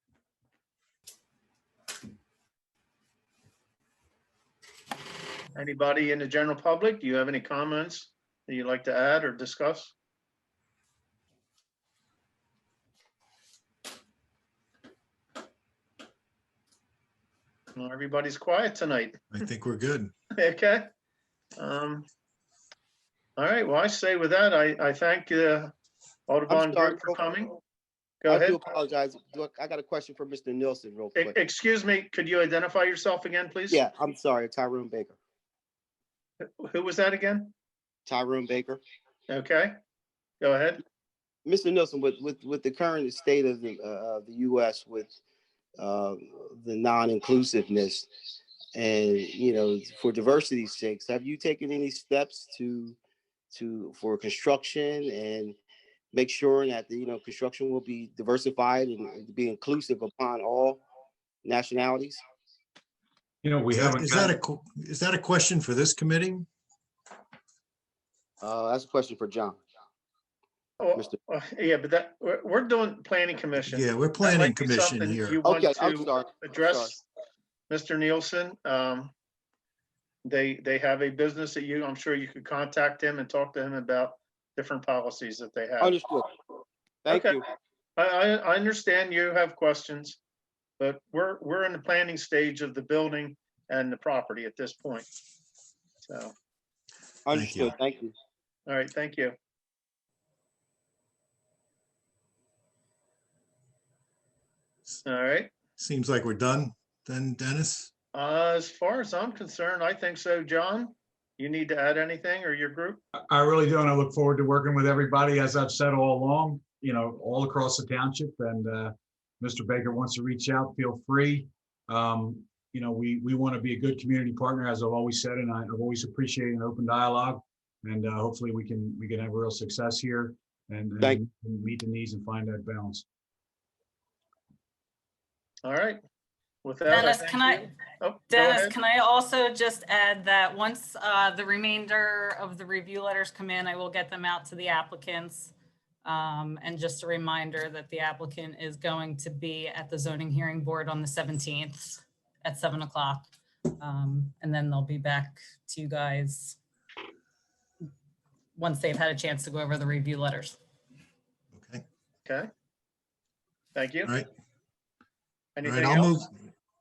Anybody in the general public, do you have any comments that you'd like to add or discuss? Well, Everybody's quiet tonight. I think we're good. Okay. Um, All right, well, I say with that, I, I thank uh, Audubon I'm sorry, Group for coming. Go I do ahead. apologize. Look, I got a question for Mr. Nielsen real E- quick. Excuse me, could you identify yourself again, please? Yeah, I'm sorry, Tyrone Baker. Who was that again? Tyrone Baker. Okay, go ahead. Mr. Nielsen, with, with, with the current state of the, uh, of the US with, uh, the non-inclusiveness and, you know, for diversity's sakes, have you taken any steps to, to, for construction and make sure that, the you know, construction will be diversified and be inclusive upon all nationalities? You know, we Is that- haven't, Is that got- a, qu- is that a question for this committee? Uh, that's a question for John. Oh, Mr. uh, Yeah, but that, we're, we're doing planning commission. Yeah, we're That planning might be commission something here. You want Okay, I'm to sorry. I'm sorry. address, Mr. Nielsen? Um, They, they have a business that you, I'm sure you could contact him and talk to him about different policies that they have. Understood. Thank Okay. you. I, I, I understand you have questions, but we're, we're in the planning stage of the building and the property at this point. So, you. Understood. Thank you. all right, thank you. All right, Seems like we're done then, Dennis. uh, as far as I'm concerned, I think so, John. You need to add anything or your group? I really do, and I look forward to working with everybody, as I've said all along, you know, all across the township, and uh, Mr. Baker wants to reach out, feel free. Um, You know, we, we want to be a good community partner, as I've always said, and I- I've always appreciated an open dialogue. And uh, hopefully, we can, we can have real success here and and Thank- meet the needs and find that balance. All right. With that. Dennis, can I, Oh, Dennis, Dennis? can I also just add that once uh, the remainder of the review letters come in, I will get them out to the applicants. Um, And just a reminder that the applicant is going to be at the zoning hearing board on the 17th at 7 o'clock. Um, And then they'll be back to you guys once they've had a chance to go over the review letters. Okay, Okay. Thank you. all right. All right, Anything I'll move,